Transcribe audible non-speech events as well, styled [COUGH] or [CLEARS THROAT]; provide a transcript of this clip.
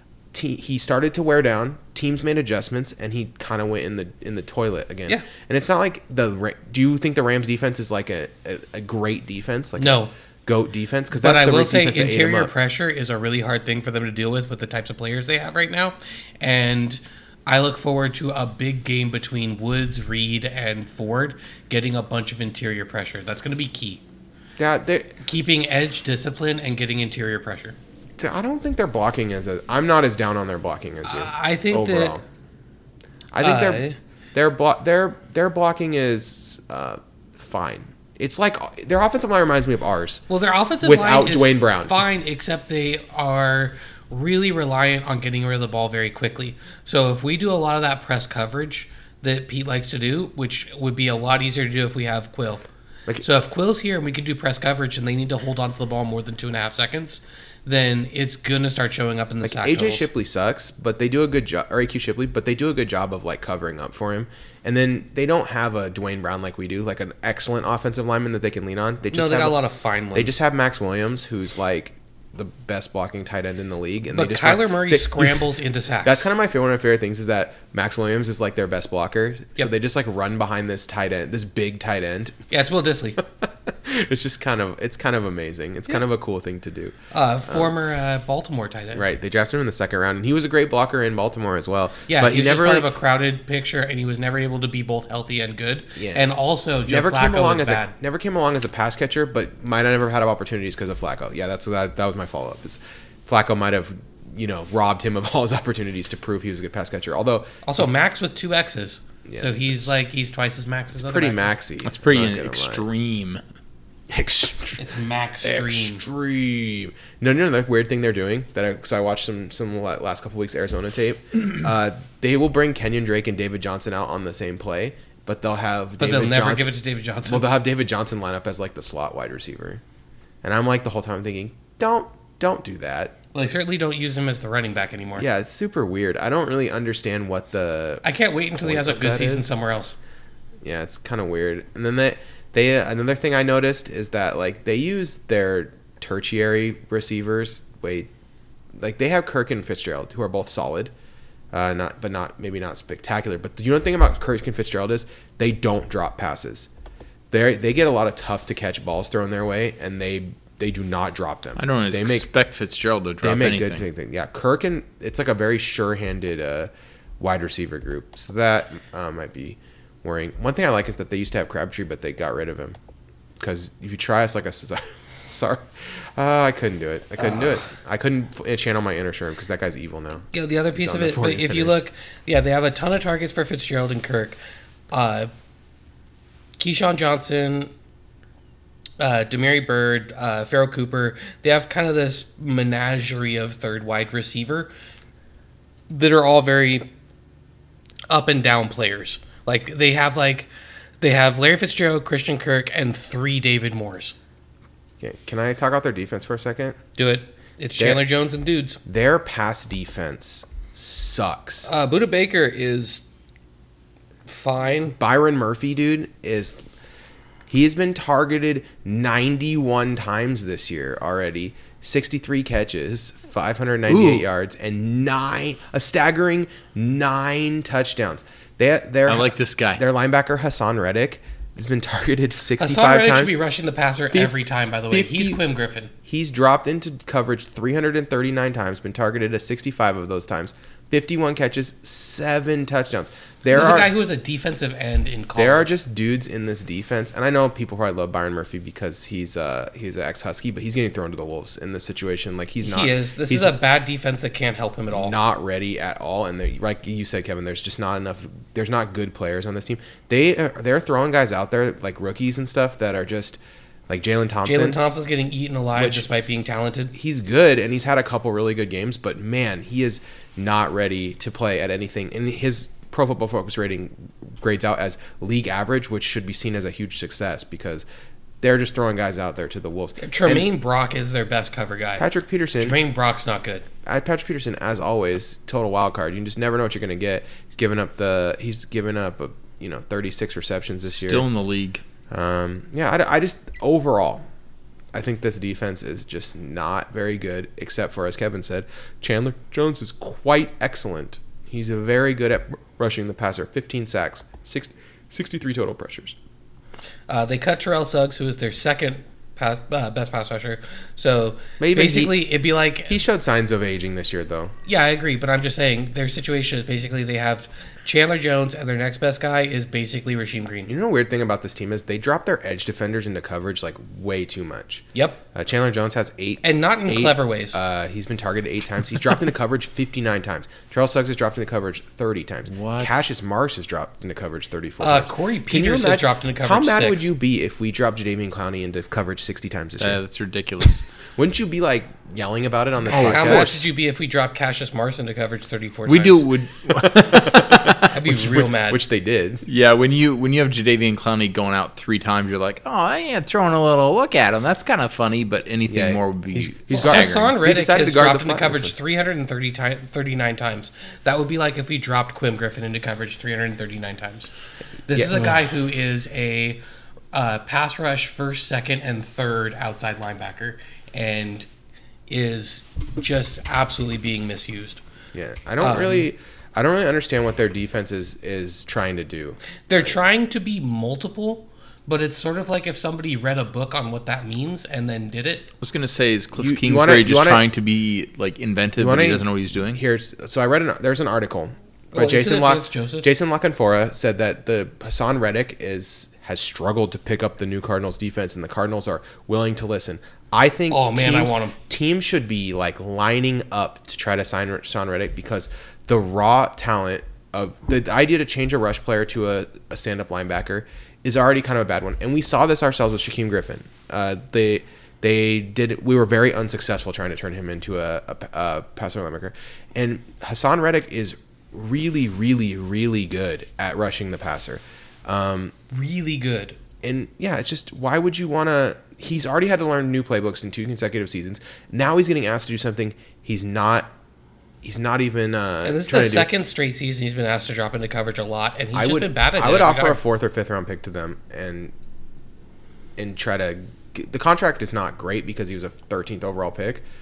te- he started to wear down. Teams made adjustments, and he kind of went in the in the toilet again. Yeah. And it's not like the. Ra- Do you think the Rams defense is like a, a, a great defense? Like No. a goat defense? Because But that's I the will Rams say defense that ate him interior up. pressure is a really hard thing for them to deal with with the types of players they have right now. And I look forward to a big game between Woods, Reed, and Ford getting a bunch of interior pressure. That's going to be key. Yeah, they- Keeping edge discipline and getting interior pressure. I don't think their blocking is. A, I'm not as down on their blocking as you. I I think overall. that I think I- their their block their their blocking is uh, fine. It's like their offensive line reminds me of ours. well, their offensive Without line is Dwayne Brown. fine, except they are really reliant on getting rid of the ball very quickly. So if we do a lot of that press coverage that Pete likes to do, which would be a lot easier to do if we have Quill. Like- so if Quill's here and we can do press coverage and they need to hold on to the ball more than two and a half seconds, then it's gonna start showing up in the Like sack. AJ totals. Shipley sucks, but they do a good job, or AQ Shipley, but they do a good job of like covering up for him. And then they don't have a Dwayne Brown like we do, like an excellent offensive lineman that they can lean on. They no, just they have got a lot of fine ones. they just have Max Williams, who's like the best blocking tight end in the league. And but they just Kyler run- Murray they- [LAUGHS] scrambles into sacks. That's kind of my favorite one of my favorite things is that Max Williams is like their best blocker, so Yep. they just like run behind this tight end, this big tight end. [LAUGHS] yeah, it's Will Disley. it's just kind of it's kind of amazing. It's kind of a cool thing to do. Uh, former uh, Baltimore tight end. Right, they drafted him in the second round, and he was a great blocker in Baltimore as well. Yeah, but he, he, was never just like, part of a crowded picture, and he was never able to be both healthy and good. Yeah. and also Joe never Flacco came along was as bad. a never came along as a pass catcher, but might have never had opportunities because of Flacco. Yeah, that's that. That was my follow up. Is Flacco might have you know robbed him of all his opportunities to prove he was a good pass catcher. Although also, he's Max with two X's, Yeah. so he's like he's twice as Max as other pretty Maxes. maxy. That's pretty not gonna lie. extreme. Extreme. It's Max Stream. Extreme. No, no, no. The weird thing they're doing that I, so I watched some some la- last couple weeks Arizona [CLEARS THROAT] tape. Uh, they will bring Kenyon Drake and David Johnson out on the same play, but they'll have But they'll never Johnson- give it to David Johnson. Well, they'll have David Johnson line up as like the slot wide receiver, and I'm like the whole time thinking, don't don't do that. well, they certainly don't use him as the running back anymore. Yeah, it's super weird. I don't really understand what the I can't wait until he Point has a of good that season is- somewhere else. yeah, it's kind of weird. And then they they another thing I noticed is that like they use their tertiary receivers. Wait, like they have Kirk and Fitzgerald who are both solid. Uh, not, but not maybe not spectacular. But the you know the thing about Kirk and Fitzgerald is they don't drop passes. They they get a lot of tough to catch balls thrown their way, and they they do not drop them. I don't They make expect Fitzgerald to they drop make anything. good thing, thing. Yeah, Kirk and it's like a very sure-handed uh, wide receiver group. So that uh, might be worrying. One thing I like is that they used to have Crabtree, but they got rid of him because if you try us like a s- [LAUGHS] sorry, uh, I couldn't do it. I couldn't do it. I couldn't f- uh, channel my inner Sherm because that guy's evil now. Yeah, the other piece on of the it, but if you 49ers. look, yeah, they have a ton of targets for Fitzgerald and Kirk. Uh, Keyshawn Johnson, uh, Demary Bird, uh, Farrell Cooper, they have kind of this menagerie of third wide receiver that are all very up and down players. Like they have like They have Larry Fitzgerald, Christian Kirk, and three David Moores. Yeah, Can I talk about their defense for a second? Do it. It's They're- Chandler Jones and dudes. Their pass defense sucks. Uh, Buda Baker is fine. Byron Murphy, dude, is he has been targeted 91 times this year already. 63 catches, 598 Ooh. yards, and nine a staggering nine touchdowns. They they're I like this guy. Their linebacker Hassan Reddick has been targeted 65 Hassan Reddick should times. be rushing the passer Fif- every time. By the way, he's 50 Quim Griffin. He's dropped into coverage 339 times, been targeted at 65 of those times, 51 catches, seven touchdowns. There This is a are guy who is a defensive end in college. there are just dudes in this defense, and I know people probably love Byron Murphy because he's uh he's an ex Husky, but he's getting thrown to the wolves in this situation. Like he's not he is. This he's is a bad defense that can't help him at all. not ready at all. And they- like you said, Kevin, there's just not enough. There's not good players on this team. They are, they're throwing guys out there like rookies and stuff that are just like Jalen Thompson. Jalen Thompson's getting eaten alive Which- despite being talented. he's good and he's had a couple really good games, but man, he is not ready to play at anything. And his Pro Football Focus rating grades out as league average, which should be seen as a huge success because they're just throwing guys out there to the wolves. And Tremaine Brock is their best cover guy. Patrick Peterson, Tremaine Brock's not good. I- Patrick Peterson, as always, total wild card. You just never know what you're going to get. He's given up the he's given up a, you know 36 receptions this Still year. in the league. Um, yeah, I, I just overall, I think this defense is just not very good, except for as Kevin said, Chandler Jones is quite excellent. He's very good at rushing the passer. 15 sacks, six, 63 total pressures. Uh, they cut Terrell Suggs, who is their second pass, uh, best pass rusher. So Maybe he- basically, it'd be like, He showed signs of aging this year, though. yeah, I agree, but I'm just saying their situation is basically they have Chandler Jones, and their next best guy is basically Rasheem Green. You know, the weird thing about this team is they drop their edge defenders into coverage like way too much. Yep, Uh, Chandler Jones has eight and not in Eight, clever ways. Uh, he's been targeted eight times. He's dropped into [LAUGHS] coverage 59 times. Charles Suggs has dropped into coverage 30 times. What? Cassius Marsh has dropped into coverage 34 Uh, times. Corey Can you Peters has imagine- dropped into coverage How mad six. would you be if we dropped Jadavian Clowney into coverage 60 times this Uh, year? that's ridiculous. Wouldn't you be like yelling about it on this podcast? Oh, How much course. would you be if we dropped Cassius Marsh into coverage 34 we times? do would I'd be real which, mad. Which they did. yeah when you when you have Jadavian Clowney going out three times you're like oh yeah throwing a little look at him that's kind of funny but anything Yeah, more would be he's- he's staggering. Hassan He Reddick decided has to guard dropped the into flat coverage this 330 ti- 39 times. That would be like if we dropped Quim Griffin into coverage 339 times. This Yeah. is a guy who is a uh, pass rush first, second, and third outside linebacker, and is just absolutely being misused. Yeah. I don't Um, really. I don't really understand what their defense is is trying to do. They're trying to be multiple, but it's sort of like if somebody read a book on what that means and then did it. I was gonna say is Cliff You- you Kingsbury wanna- you just wanna- trying to be like inventive, You but he wanna- doesn't know what he's doing. Here's so I read an there's an article by Well, isn't Jason it Lock Dennis Joseph? Jason Lockenfora said that the Hassan Reddick is has struggled to pick up the new Cardinals defense and the Cardinals are willing to listen. I think Oh, man, I teams, want him. Um, teams should be like lining up to try to sign Hassan Reddick because the raw talent of the idea to change a rush player to a, a stand up linebacker is already kind of a bad one. And we saw this ourselves with Shaquem Griffin. Uh, they they did. We were very unsuccessful trying to turn him into a, a, a passer linebacker. And Hassan Reddick is really, really, really good at rushing the passer. Um, Really good. and yeah, it's just why would you want to? He's already had to learn new playbooks in two consecutive seasons. Now he's getting asked to do something he's not. He's not even. Uh, And this is trying the to do. second straight season he's been asked to drop into coverage a lot, and he's I just would. been bad at it. I would We offer gotta- a fourth or fifth round pick to them and and try to. Get, the contract is not great because he was a 13th overall pick,